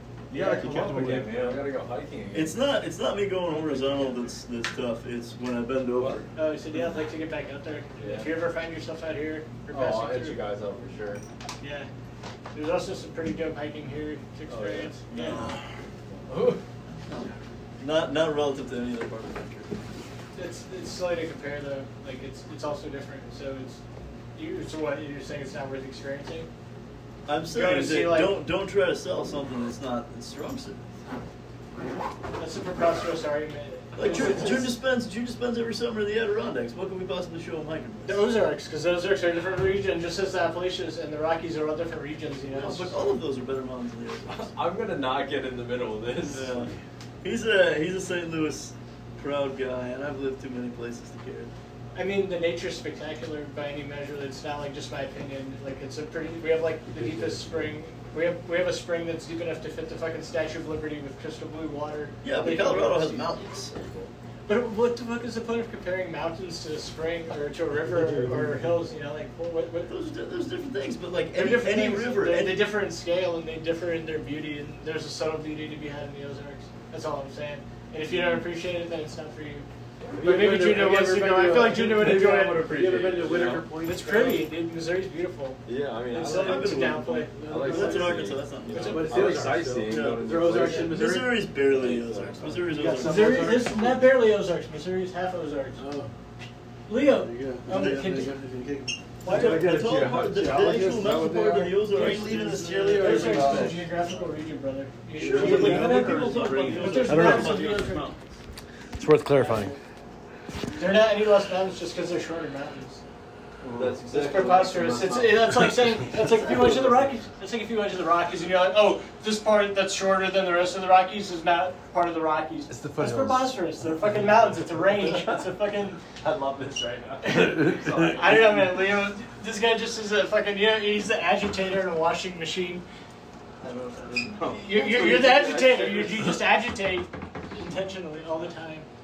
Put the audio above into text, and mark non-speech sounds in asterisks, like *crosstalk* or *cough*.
You gotta You come kept up him again, awake. man. We gotta go hiking again. It's not. It's not me going horizontal that's that's tough. It's when I bend over. Oh, he said, yeah, I'd like to get back out there. Yeah. If you ever find yourself out here, or Oh, I'll hit through. you guys up for sure. Yeah. There's also some pretty dope hiking here to Oh, yeah. experience. yeah. *laughs* Not not relative to any other part of the country. It's it's silly to compare though. Like it's it's also different. So it's you. So what you're saying? It's not worth experiencing. I'm saying to that like- don't don't try to sell something that's not that's strong suit. That's a preposterous argument. Like June, it's- June spends June spends every summer in the Adirondacks. What can we possibly show him hiking? The Ozarks, because the Ozarks are a different region, just as the Appalachians and the Rockies are all different regions. You know. No, but all of those are better mountains than the Ozarks. *laughs* I'm gonna not get in the middle of this. Yeah. He's a he's a St. Louis proud guy, and I've lived too many places to care. I mean, the nature's spectacular by any measure. It's not like just my opinion. Like it's a pretty. We have like the deepest spring. We have we have a spring that's deep enough to fit the fucking Statue of Liberty with crystal blue water. Yeah, but can Colorado has mountains. But what the fuck is the point of comparing mountains to a spring or to a river or, or hills? You know, like what? what, what Those are, those different things, but like they're any, different any things. river, They, any, they differ in scale and they differ in their beauty. And there's a subtle beauty to be had in the Ozarks. That's all I'm saying. And if you don't appreciate it, then it's not for you. But maybe Junior wants to go. I feel like Junior would Maybe enjoy I would it. appreciate You ever been to it, Whitaker you know? Point? It's pretty, dude. Missouri's beautiful. Yeah, I mean, I It's, like, it's a downplay. I like that's in. Arkansas. That's not. But it's I the like sightseeing. though. going to There are different Ozarks in. Missouri? Missouri's barely Ozarks. Missouri's You Ozarks. some Missouri, Ozarks? this not barely Ozarks. Missouri's half Ozarks. Oh, Leo, there you go. Yeah, can- there you go. You can kick- why do the tall part, the, the actual mountain part of the Ozarks. Are you leaving this is, yearly or is it- Ozarks is a geographical region, brother. Sure, you- but like, you- other people talk about the Ozarks. I don't know. maps of the Ozarks. It's worth clarifying. They're not any less mountains just because they're shorter mountains. That's It's preposterous. It's, that's like saying that's like if you went to the *laughs* Rockies. That's like if you went to the Rockies and you're like, oh, this part that's shorter than the rest of the Rockies is not part of the Rockies. It's the That's It's preposterous. They're fucking mountains. It's a range. It's a fucking. *laughs* I love this right now. *laughs* I don't know, man. Leo, this guy just is a fucking. You know, he's the agitator in a washing machine. I don't, I don't know. You're, you're, you're the agitator. You, you just agitate intentionally all the time.